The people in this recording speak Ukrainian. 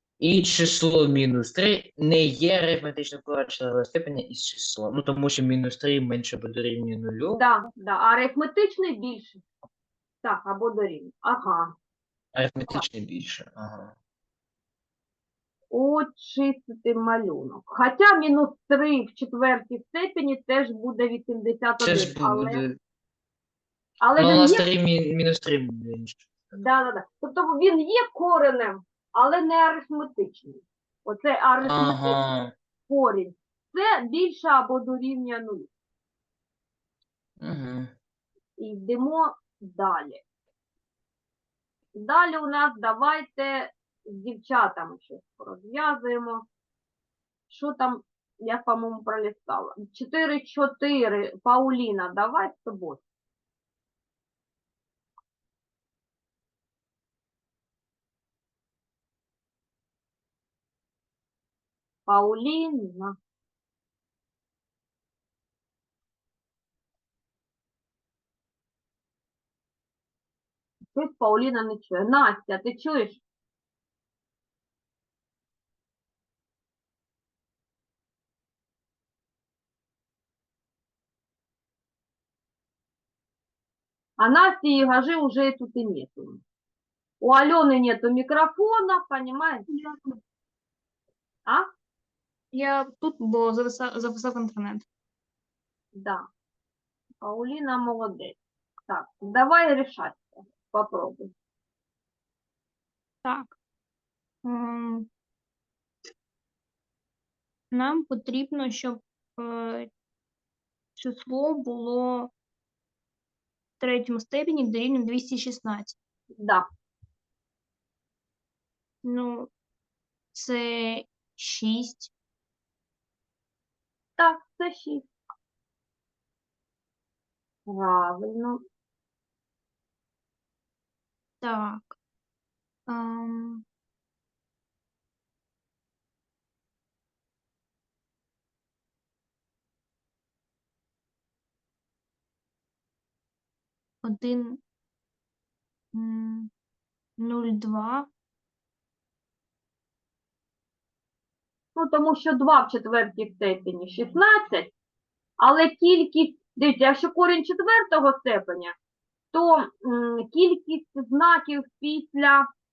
І число мінус 3 не є арифметичним коренем четвертого степеня із числом. Ну, тому що мінус 3 менше або дорівнює нулю. Да, да. А арифметичний більше. Так, або дорівнює. Ага. Арифметичний більше. Ага. Очистити малюнок. Хоча мінус 3 в четвертій степені теж буде 81. Це ж але, буде. але Ну, у він нас є 3 мінус 3 менше. Да, да, да. Тобто він є коренем, але не арифметичний. Оце арифметичний Ага. корінь. Це більше або дорівнює нулю. Угу. І йдемо далі. Далі у нас давайте з дівчатами щось розв'язуємо. Що там, я, по-моєму, пролистала. 4-4. Пауліна, давай з тобою. Пауліна. Щось Пауліна не чує. Настя, ти чуєш? А Насти и Гажи уже тут и нету. У Алены нету микрофона, понимаешь? А? Я тут, бо записав, записав інтернет. Да. Паулина молодец. Так, давай решать. Попробуй. Так. Нам потрібно, щоб е, число було третьому степені дорівнює 216. Да. Ну, це 6. Так, це шість. Правильно. Так. Ем, Один м, нуль два. Ну, тому що 2 в четвертій степені 16, але кількість, дивіться, якщо корінь четвертого степеня, то кількість знаків після